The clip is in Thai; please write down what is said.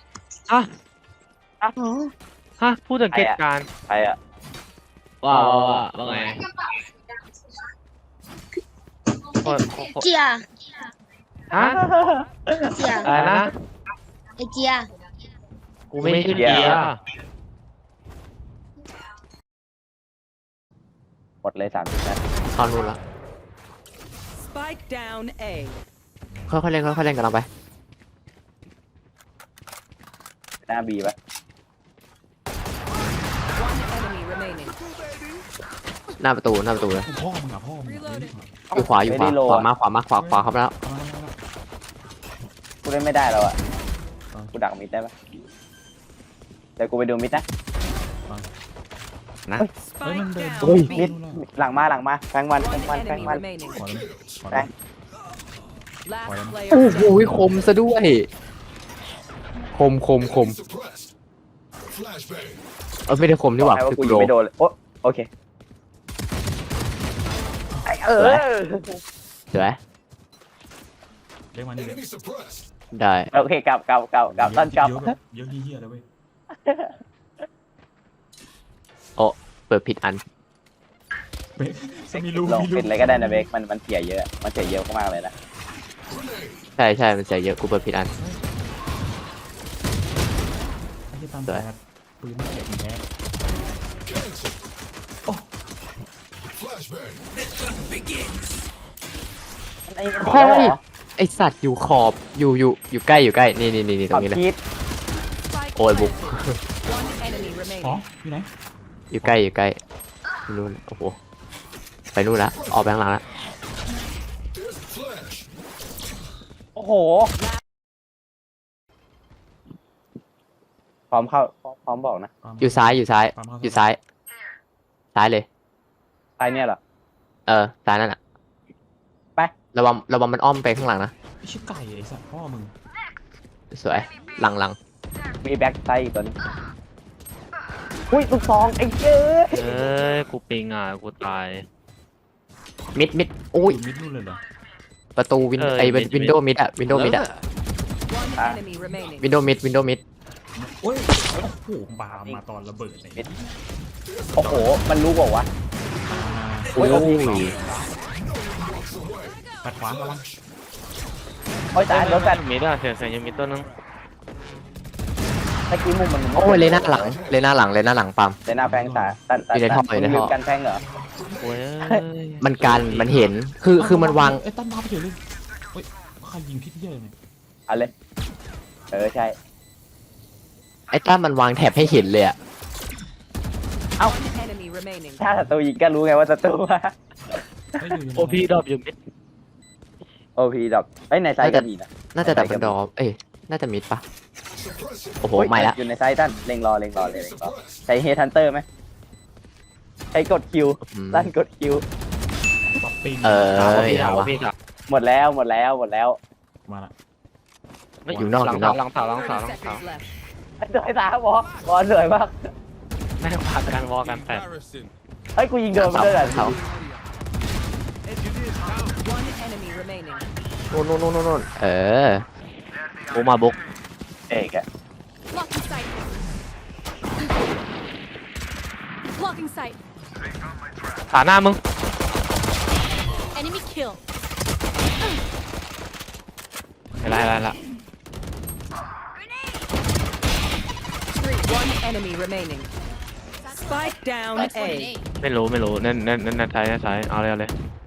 ฮะ ฮัลโหลฮะผู้สังเกตการณ์ใครอะว้าวว้าวว้าวว่าไงคนคนเจียฮะเจียอะไรนะไอเจียกูไม่ชื่อเดียหมดเลยสามสิบนัดเข้านู่นละ Spike down A. ค่อยๆเล่นค่อยๆเล่นกันเราไป หน้าบีปะ One enemy remaining. หน้าประตูหน้าประตูเลยพ่อมึงอะพ่อมึงอะ Reloading อยู่ขวาอยู่ขวาขวามาขวามาขวาขวาเข้าไปแล้วเอามาเอามากูเล่นไม่ได้แล้วอะกูดักมิดได้ปะเดี๋ยวกูไปดูมิดนะ Spike Remember- down. Ôi, B. มิดหลังมาหลังมาแฟงมันแฟง One มันแฟง enemy มัน remaining. ขอเลยขอแฟเลยง Last Fire. โอ้ player โห standing. คมซะด้วย คมคมคมเออไม่ได้คมนี่หว่าให้ว่าคือกูกูยิงโดไม่โดนเลยโอ้โอเคไอเออเดี๋ยวไหมเรียกมันนี่เลยได้โอเคกลับกลับกลับกลับต้นกลับ เยอะแบบเยอะเฮี้ยๆเลยเว้ยเปิดผิดอันเบคมีรูลองมีรูเป็นอะไรก็ได้นะเบคมันมันเสียเยอะ มันเสียเยอะมากเลยนะ ใช่ใช่มันเสียเยอะกูเปิดผิดอันไอ้ ที่ตามแต่ปืนไม่เก็บแท้ไอ้เฮ้ยไอสัตว์อยู่ขอบอยู่อยู่อยู่ใกล้อยู่ใกล้นี่นี่นี่นี่ตขรอบงนี้เลยคิด Spike โอ้ยบุก planted. One enemy อ๋อ remaining. อยู่ไหนอยู่ใกล้อยู่ใกล้นู่นโอ้โหไปนู่นละออกไปข้างหลังละโอ้โห พร้อมเข้าพร้อมบอกนะอยู่ซ้ายอยู่ซ้ายอยู่ซ้าย ซ้ายเลยไปเนี่ยเหรอ เออซ้ายนั่นอะไป ระวังระวังมันอ้อมไปข้างหลังนะ ไอ้ชิบไก่ไอ้สัตว์พ่อมึงสวย หลังหลังมีแบ็คไซด์อีกตัวนึงอุ้ยลูกซองไอ้เจ้ยเอ้ย กูปิงอะ กูตาย มิดมิดโอ้ยมิดนู่นเลยเหรอประตูวินเออไอ้มิดวินโดว์มิดอะวินโดว์มิดอะ One enemy remaining. วินโดว์มิดวินโดว์มิด โอ้ยโอ้โหบามาตอนระเบิดเลยโอ้โห มันรู้บอกว่าวะโอ้ยปัดขวาระวังโอ้ยตายรถแฟนมีด้วยเสียงเสียงยังมีตัวนึงตะกี้มุมมันโอ้ยเลยหน้าหลังเลยหน้าหลังเลยหน้าหลังปั๊ม เลน่าแฟงตาตันตันอยู่ในท่ออยู่ในท่อมึงลืมกันแฟงเหรอโอ้ยมันกันมันเห็นคือคือมันวางเอ้ยตั้มมาไปเฉยเลยเฮ้ยใครยิงพิษเยอะเลยเอาเลยเออใช่ ไอ้ต้ามันวางแถบให้เห็นเลยอะ One enemy remaining. ถ้าศัตรูยิงก็รู้ไงว่าศัตรูมาเฮ้ยอยู่โอพีดรอปอยู่มิดโอพีดอกไอ้ยในไซต์ก็มีนะน่าจะดับเบิลดอเอ้ยน่าจะมิดปะโอ้โหไม่ละอยู่ในไซต์ตั้นเล็งรอเล็งรอเลยเล็งรอใช้เฮทันเตอร์ไหมใช้กดคิวอืมตั้นกดคิวปับปิงเออโอพีเอาโอวะ พีครับหมดแล้วหมดแล้วหมดแล้วมาละอยู่นอกหลัองยู่นเสาอกหลังเสาหลังเสาห30ลังเสา seconds left. สวยตาบอลบอลสวยมากแม่งพากันวอกันแปดเฮ้ยกูยิงโดนมันด้วยเหรอเสา One enemy remaining. โน่นโน่นโน่นโน่นเออกูมาบุกเอกอะ Blocking sight. Blocking sight. ขาหน้ามึง Enemy kill. อะไรอะไรละ One enemy remaining. Spike down That's one A. an A. ไม่รู้ไม่รู้เน้นเน้นเน้นเน้นท้ายเน้นท้ายเอาเลยเอาเลย